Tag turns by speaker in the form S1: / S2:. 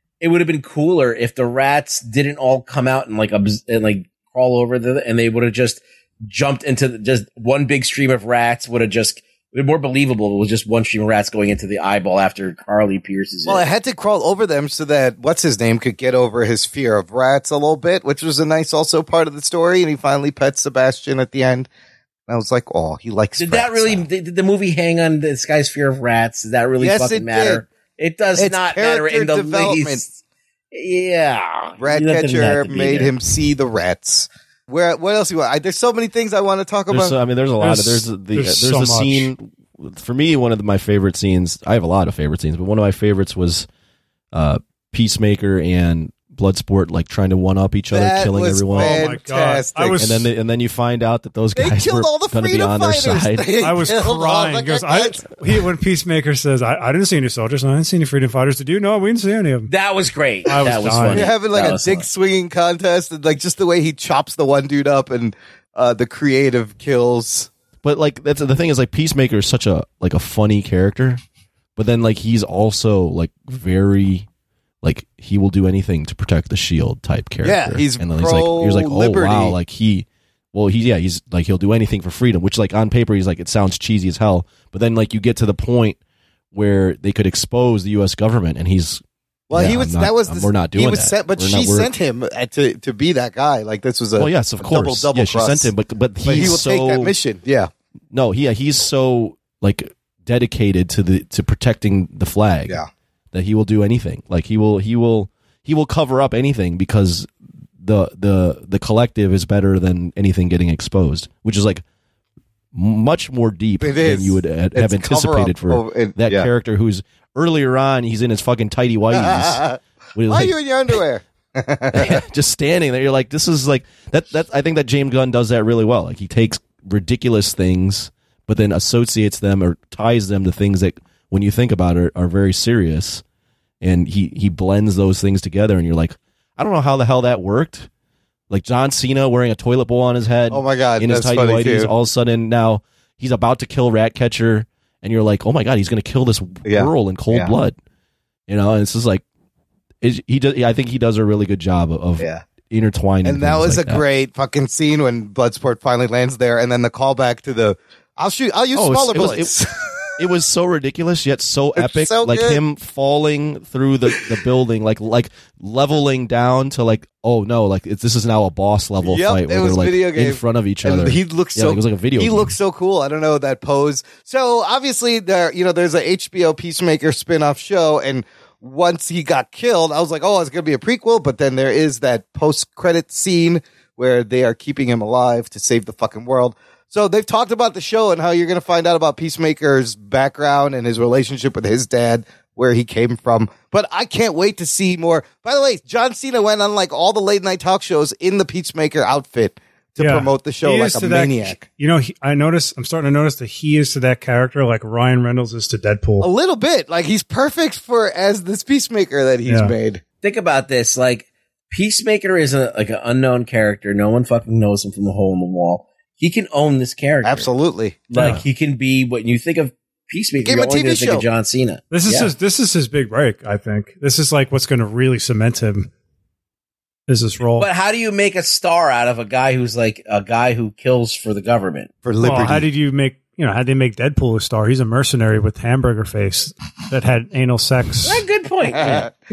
S1: it would have been cooler if the rats didn't all come out and like obs- and like crawl over the and they would have just jumped into the, just one big stream of rats would have just it'd been more believable if it was just one stream of rats going into the eyeball after Carly pierces
S2: Well, I
S1: it.
S2: had to crawl over them so that what's his name could get over his fear of rats a little bit, which was a nice also part of the story. And he finally pets Sebastian at the end. And I was like, "Oh, he likes."
S1: Did that
S2: rats
S1: really
S2: now."
S1: did did the movie hang on this guy's fear of rats? Does that really
S2: Yes,
S1: fucking
S2: it
S1: matter? It does
S2: It's
S1: not matter in the
S2: character development.
S1: least. Yeah. You let them have
S2: Ratcatcher
S1: to be
S2: made
S1: there.
S2: him see the rats. Where what else you want? I, there's so many things I want to talk
S3: There's,
S2: about.
S3: so- I mean, there's a lot of there's the, there's,
S4: so
S3: a
S4: much.
S3: scene for me. One of the- my favorite scenes. I have a lot of favorite scenes, but one of my favorites was uh, Peacemaker and Bloodsport, like trying to one up each other,
S2: That
S3: killing
S2: was
S3: everyone.
S2: Oh my God. fantastic. I was-
S3: and then they, and then you find out that those
S2: They
S3: guys were
S2: killed all the
S3: going to be
S2: freedom
S3: on their
S2: fighters.
S3: side.
S2: They
S4: I was
S2: killed all
S4: crying
S2: the
S4: because I, he, when Peacemaker says, I, I didn't see any soldiers and I didn't see any freedom fighters. Did you? No, we didn't see any of them.
S1: That was great.
S4: I was
S1: that was
S4: dying.
S1: funny.
S2: They're having like
S1: That
S2: a
S1: was
S2: dick swinging contest, and like just the way he chops the one dude up, and uh, the creative kills.
S3: But like that's the thing is like Peacemaker is such a like a funny character, but then like he's also like very like he will do anything to protect the shield type character.
S2: Yeah, he's
S3: and then he's like he's like oh
S2: pro-liberty.
S3: wow like he well he yeah he's like he'll do anything for freedom which like on paper he's like it sounds cheesy as hell but then like you get to the point where they could expose the U.S. government and he's
S2: Well,
S3: yeah,
S2: he
S3: I'm
S2: was
S3: not-
S2: that was
S3: I'm-
S2: the,
S3: we're not doing
S2: he was
S3: that.
S2: Sent, but
S3: We're
S2: she
S3: not- we're-
S2: sent him uh, to to be that guy. Like this was a
S3: well yes of
S2: Uh, a
S3: course
S2: double double
S3: yeah she
S2: cross.
S3: sent him but but,
S2: but he
S3: he's
S2: will
S3: so,
S2: take that mission. Yeah,
S3: No, he, yeah, he's so like dedicated to the to protecting the flag.
S2: Yeah.
S3: That he will do anything. Like he will he will he will cover up anything because the the the collective is better than anything getting exposed, which is like m- much more deep
S2: It
S3: than
S2: is.
S3: you would uh,
S2: It's
S3: have
S2: cover-up
S3: anticipated for
S2: over- it-
S3: that
S2: yeah.
S3: character who's earlier on he's in his fucking tidy whities. with,
S2: why are
S3: like,
S2: you in your underwear?
S3: just standing there. You're like, this is like that. That I think that James Gunn does that really well. Like he takes ridiculous things, but then associates them or ties them to things that, when you think about it, are very serious. And he he blends those things together, and you're like, I don't know how the hell that worked. Like John Cena wearing a toilet bowl on his head.
S2: Oh my God,
S3: In his
S2: that's
S3: tidy
S2: funny
S3: whities,
S2: too.
S3: all of a sudden now he's about to kill Ratcatcher, and you're like, oh my god, he's going to kill this girl
S2: Yeah.
S3: in cold
S2: Yeah.
S3: blood. You know, and it's just like is he does. I think he does a really good job of, of
S2: Yeah.
S3: intertwining.
S2: And that was
S3: things like
S2: a great fucking scene when Bloodsport finally lands there, and then the callback to the I'll shoot, I'll use
S3: Oh, it's-
S2: smaller
S3: it was-
S2: bullets.
S3: it- It was so ridiculous yet so
S2: It's
S3: epic.
S2: so
S3: like
S2: good.
S3: him falling through the, the building, like like leveling down to like oh no, like it's, this is now a boss level
S2: Yep,
S3: fight
S2: it
S3: where
S2: was
S3: they're like
S2: video game.
S3: in front of each
S2: And
S3: other.
S2: He looks
S3: yeah,
S2: so
S3: like, it was like a video.
S2: He
S3: game.
S2: looks so cool. I don't know that pose. So obviously there, you know, there's a HBO Peacemaker spin-off show, and once he got killed, I was like, oh, it's gonna be a prequel. But then there is that post-credit scene where they are keeping him alive to save the fucking world. So they've talked about the show and how you're gonna find out about Peacemaker's background and his relationship with his dad. Where he came from, but I can't wait to see more. By the way, John Cena went on like all the late night talk shows in the Peacemaker outfit to
S4: Yeah.
S2: promote the show
S4: He
S2: like
S4: is
S2: a
S4: to that-
S2: maniac.
S4: you know, he, I notice, I'm starting to notice that he is to that character like Ryan Reynolds is to
S2: A
S4: Deadpool.
S2: little bit. Like he's perfect for as this peacemaker that he's
S4: Yeah.
S2: made.
S1: think about this like peacemaker is a, like an unknown character no one fucking knows him from a hole in the wall he can own this character
S2: Absolutely.
S1: like he can be what you think of peacemaker
S2: Give
S1: you
S2: him a
S1: only
S2: TV
S1: gonna think
S2: show.
S1: of john cena
S4: This is
S1: Yeah.
S4: his, this is his big break, I think. This is like what's going to really cement him is this role.
S1: but how do you make a star out of a guy who's like a guy who kills for the government
S2: For
S4: Well, how did you make you know, how'd they make Deadpool a star? He's a mercenary with hamburger face that had anal sex.
S1: Good point.